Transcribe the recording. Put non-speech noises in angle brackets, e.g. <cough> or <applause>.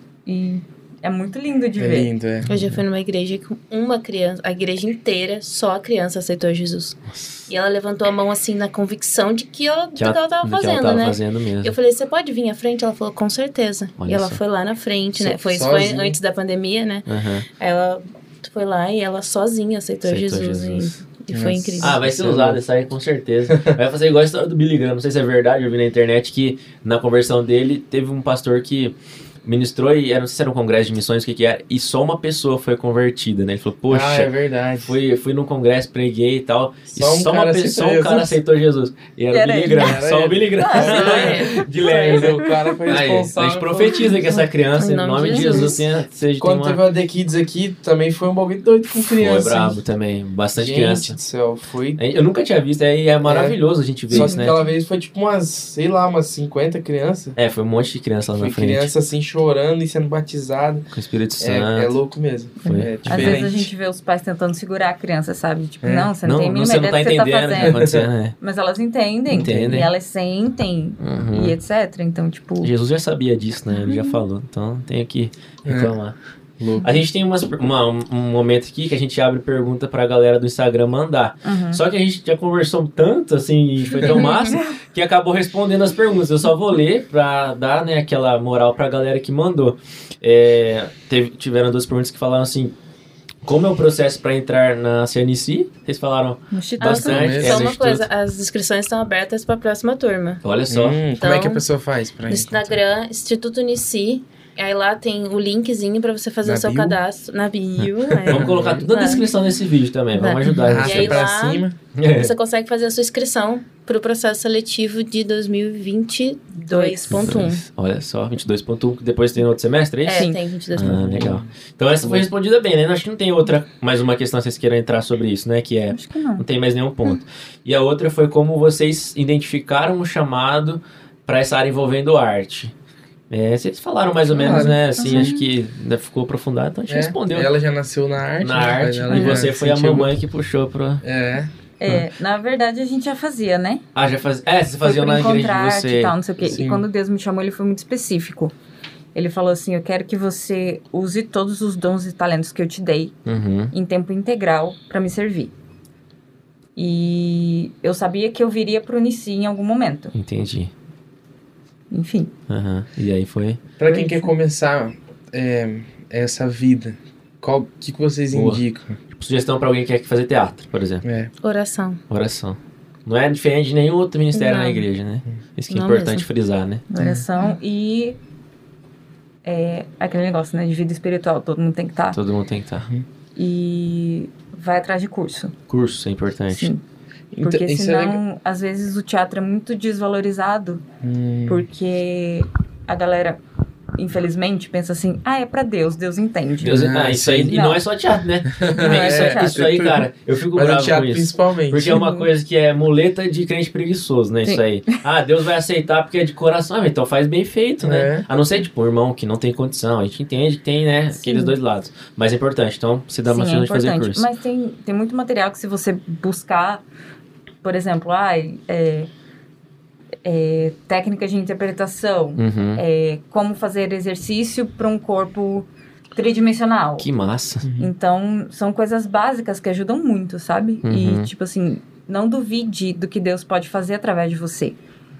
E é muito lindo de É ver. lindo, é. Eu já fui numa igreja com uma criança, a igreja inteira, só a criança aceitou Jesus. E ela levantou a mão assim na convicção de que ela, do que ela- ela tava do que fazendo, ela tava né? fazendo mesmo. Eu falei, você pode vir à frente? Ela falou, com certeza. Olha e ela só. foi lá na frente, So- né? Foi, isso foi sozinha. antes da pandemia, né? Aham. Ela foi lá e ela sozinha aceitou, Aceitou Jesus. Jesus. E, e foi Nossa. incrível. Ah, vai ser usada essa aí com certeza. Vai fazer igual a história do Billy Graham. Não sei se é verdade, eu vi na internet que na conversão dele teve um pastor que ministrou e era, não sei se era um congresso de missões, o que que era, e só uma pessoa foi convertida, né? Ele falou, poxa, Ah, é verdade. fui, fui num congresso, preguei e tal, Só e um só uma cara pessoa, aceitou só um cara Jesus. aceitou Jesus. E era, Ah, é, Era o Billy ele. Graham, Era só o ele. Billy Graham. de Mas leve. o cara foi Aí, a responsável. gente profetiza que essa criança, em nome de Jesus, tenha, seja tem Quando uma... teve a The Kids aqui, também foi um bagulho doido com criança. Foi brabo hein? também, bastante Gente criança. do céu, foi... Eu nunca tinha visto, aí é maravilhoso a gente ver Só que isso, né? aquela vez foi tipo umas, sei lá, umas 50 crianças. É, foi um monte de criança lá Foi na frente, criança assim, chorando e sendo batizada. com o Espírito Santo. É, é louco mesmo. Foi. É Às diferente. vezes a gente vê os pais tentando segurar a criança, sabe? Tipo, É. não, você não, não, tem a não, mínima você ideia não tá do que você tá entendendo o que tá fazendo. acontecendo, né? Mas elas entendem. Entendem. E elas sentem, Uhum. e etc. Então, tipo... Jesus já sabia disso, né? Ele já falou, então não tenho que reclamar. Louco. A gente tem umas, uma- um momento aqui que a gente abre pergunta pra galera do Instagram mandar. uhum. Só que a gente já conversou tanto, assim, e foi tão <laughs> massa, que acabou respondendo as perguntas. Eu só vou ler pra dar, né, aquela moral pra galera que mandou. É, teve- tiveram duas perguntas que falaram assim... Como é o processo pra entrar na CNC? Vocês falaram, No Instituto. Bastante. Só É, uma de coisa, as inscrições estão abertas para a próxima turma. olha só. Hum, como é que a Então, pessoa faz pra No gente? então? Instagram, Instituto Unici. Aí lá tem o linkzinho para você fazer Na o seu bio? cadastro na bio. é. Vamos colocar tudo na Vai. descrição desse vídeo também, vamos Vai. ajudar. a E aí Arrasta gente. pra lá- cima. É. Você consegue fazer a sua inscrição para o processo seletivo de 2022.1. Olha só, 22.1, que depois tem no outro semestre, é isso? É, Sim. tem 22.1. Ah, legal. Então essa foi respondida bem, né? Acho que não tem outra, mais uma questão que vocês queiram entrar sobre isso, né? Que é, Acho que não. não tem mais nenhum ponto. E a outra foi como vocês identificaram o chamado pra essa área envolvendo arte. É, vocês falaram mais ou menos, Falaram. né? Uhum. Assim, acho que ainda ficou aprofundado, então a gente É, respondeu Ela já nasceu na arte. na né? arte. Ela E já você foi a sentiu- mamãe que puxou pra... É. É, na verdade, a gente já fazia, né? Ah, já fazia... É, vocês faziam Foi por na igreja encontrar de arte e você. tal, não sei o quê. Sim. E quando Deus me chamou, ele foi muito específico. Ele falou assim: Eu quero que você use todos os dons e talentos que eu te dei Uhum. em tempo integral pra me servir. E eu sabia que eu viria pro Unici em algum momento. Entendi. Enfim. Aham. E aí foi... Pra quem Uhum. quer começar é, essa vida, o que, que vocês Boa. indicam? Tipo, sugestão pra alguém que quer fazer teatro, por exemplo. É. Oração. Oração. Não é diferente de nenhum outro ministério Não. na igreja, né? Isso que é Não importante mesmo. frisar, né? Oração e. É, aquele negócio, né? De vida espiritual, todo mundo tem que estar. Todo mundo tem que tá. estar. E vai atrás de curso. Curso é importante. Sim. Porque Então, isso é legal. senão, às vezes, o teatro é muito desvalorizado. Hum, Porque a galera, infelizmente, pensa assim: ah, é pra Deus, Deus entende. Deus, Ah, ah, isso aí, e não. não é só teatro, <laughs> né? é isso, só teatro. isso aí, cara, eu fico mas no bravo com teatro isso. principalmente. Porque é uma coisa que é muleta de crente preguiçoso, né? Isso Sim. aí. Ah, Deus vai aceitar porque é de coração. Ah, mas então faz bem feito, né? É. A não ser, tipo, um irmão que não tem condição. A gente entende que tem, né? Sim. Aqueles dois lados. Mas é importante. Então, se dá uma Sim, é chance de fazer importante. curso. Mas tem, tem muito material que, se você buscar, por exemplo, ai, é, é, técnicas de interpretação, Uhum. é, como fazer exercício para um corpo tridimensional. Que massa. Então, são coisas básicas que ajudam muito, sabe? Uhum. E, tipo assim, não duvide do que Deus pode fazer através de você.